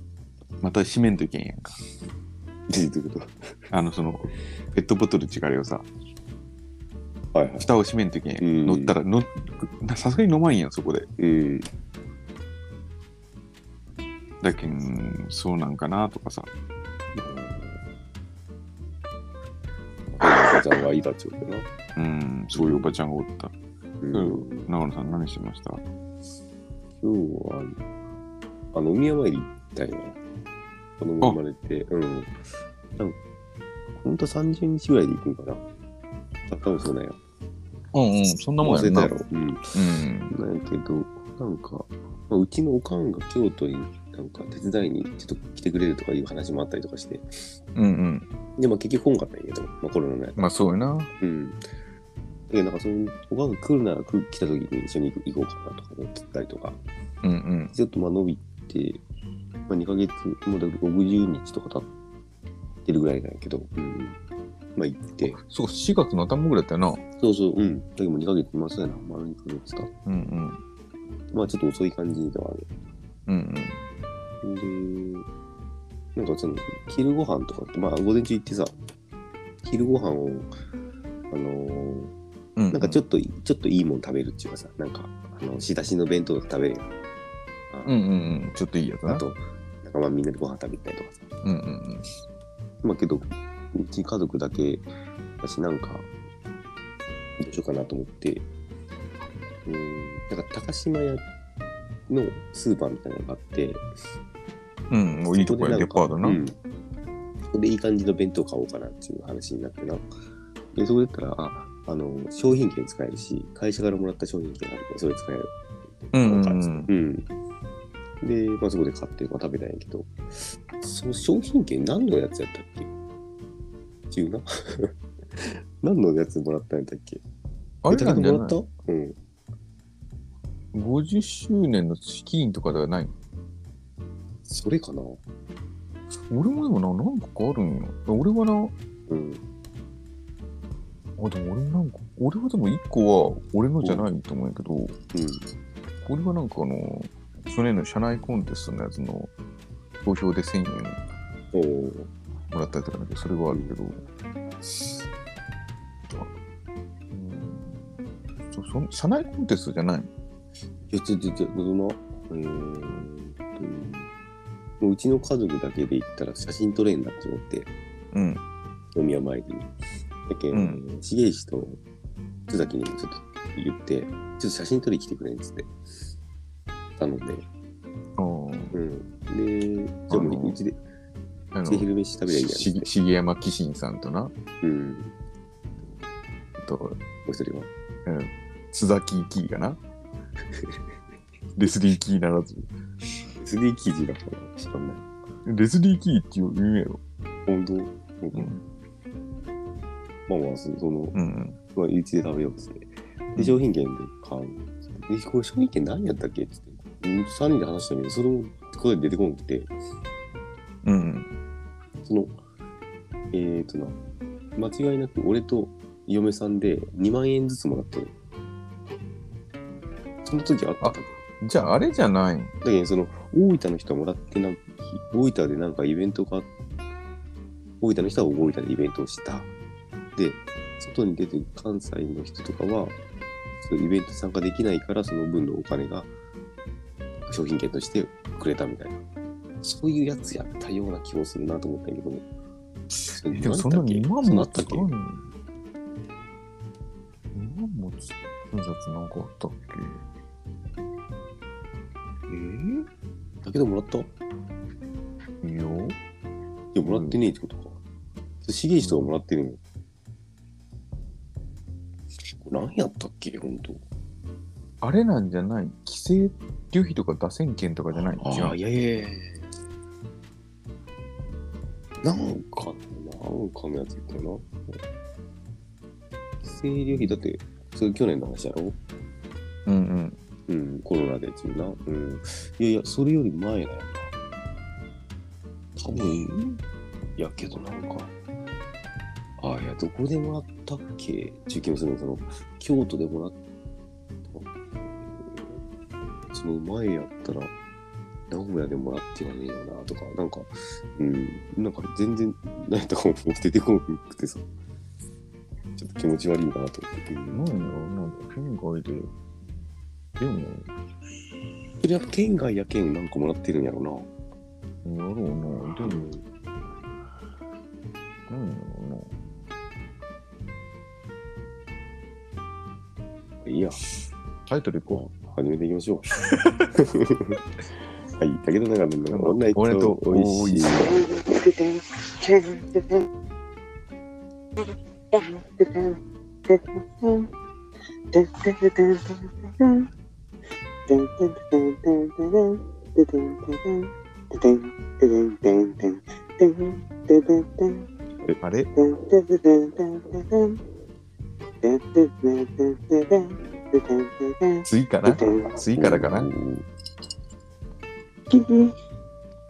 また閉めんといけんやんか。っていうこと。あの、その、ペットボトル違うよさ、はいはい。蓋を閉めんといけんやうんん。乗ったら、のさすがに飲まんやん、そこで。うん。だけん、そうなんかなとかさ。赤ちゃんがいたってことやな。うん、そういうおばちゃんがおった。うん長野さん、何してました今日は、あの、お宮参り行ったんや。子供生まれて、うん。なんか、ほんと30日ぐらいで行くんかな。あ、多分そうなんや。うんうん、そんな忘れたやろ。うん。うん。なんやけど、なんか、まあ、うちのおかんが京都になんか手伝いにちょっと来てくれるとかいう話もあったりとかして。うんうん。で、まあ結局来んかったんやけど、まあコロナのやまあそうやな。うん。だけどなんかその、おかんが来るなら来来た時に一緒に行こうかなとか思ってたりとか、うんうん。ちょっとまあ伸びて、まあ、2ヶ月、もうだいぶ60日とか経ってるぐらいなんやけど、うん。まあ行って、そう、4月の頭ぐらいだったよな。そうそう、うん。だけどもう2ヶ月、まあそうやな、丸2ヶ月か。うんうん。まあちょっと遅い感じではある。うんで、なんかその、昼ご飯とかって、まあ午前中行ってさ、昼ご飯を、あのーうん。なんかちょっっとい、ちょっといいもん食べるっていうかさ、なんか、あの、仕出しの弁当とか食べるやん。あうんうんうん。ちょっといいやつな。あと、なんかまあみんなでご飯食べたりとかさ。うんうんまあけど、うち家族だけだし、なんか、どうしようかなと思って、うん、なんか高島屋のスーパーみたいなのがあって、うん。うん、もういいとこや、そデパートな。ううんん。そこでいい感じの弁当買おうかなっていう話になってな。で、そこだったら、あ、あの、商品券使えるし、会社からもらった商品券があるから、それ使えるうんううんんうん。で、まあ、そこで買って、まあ、食べたんやけど、その商品券何のやつやったっけっていうな。 何のやつもらったんやったっけあれなんじゃもらなったいうん。 50周年の資金とかではないそれかな俺もでもな何個かあるんよ俺はなうん。あでも俺なんか俺はでも1個は俺のじゃないと思うんやけど、う俺はなんかあの去年の社内コンテストのやつの投票で1000円ん。おーもらったやつなんだけどそれはあるけど、うんそそん社内コンテストじゃないいや、ちょ、ちょ、ちょ、その、うーんと、もううちの家族だけで行ったら写真撮れんなって思って、うん飲み屋参りに。だけ、うん重石と須崎にちょっと言って、ちょっと写真撮りに来てくれんっつって。頼んで。あーうん。で、じゃああもうのうちで、あうのちで昼飯食べりゃいいやんっつっ。して茂山紀信さんとなうん。あと、お一人は。うん、津崎キーがなレスリーキーならず SD 記事だから知らない。レスリーキーっていう言うやろ、本当、んまあまあ、そその、うん、まあ、うちで食べようっつって。うんで、商品券で買うっつって。で、これ商品券何やったっけっつって。うん、3人で話したけど、それも答え出てこなくて、うんその、えーとな、間違いなく俺と嫁さんで2万円ずつもらってる。その時あったあじゃああれじゃないだけど、その、大分の人はもらってな、大分でなんかイベントが、大分の人は大分でイベントをした。で、外に出てる関西の人とかは、そういうイベント参加できないから、その分のお金が、商品券としてくれたみたいな。そういうやつやったような気もするなと思ったんやけども。でもそんな2万そんなもあったっけ使うの2万も使うやつなんかあったっけえだけどもらったいいいよ。や、もらってねえってことか。重石とはもらってるの。これ何やったっけ本当。あれなんじゃない規制旅費とか打線券とかじゃないあ違ーう。いやいやいやいやなんかなんかのやつやったよな生理費だってそれ去年の話やろうんうん。うんコロナでっていうなうんいやいやそれより前だよな多分やけどなんかああいやどこでもらったっけっていう気もするのその京都でもらったその前やったら名古屋でもらってはねえよなとかなんかうんなんか全然何とかも出てこなくてさちょっと気持ち悪いなと思って、うんなんやろなんか県外で。でも、それやっぱ県外や県なんかもらってるんやろうなやろうな。でも、なんやろいいや、うな。タイトルいこ始めていきま しょう。はい、だけどながらう。のオンライン俺とと美味しい。あれ次かな次からかなうん君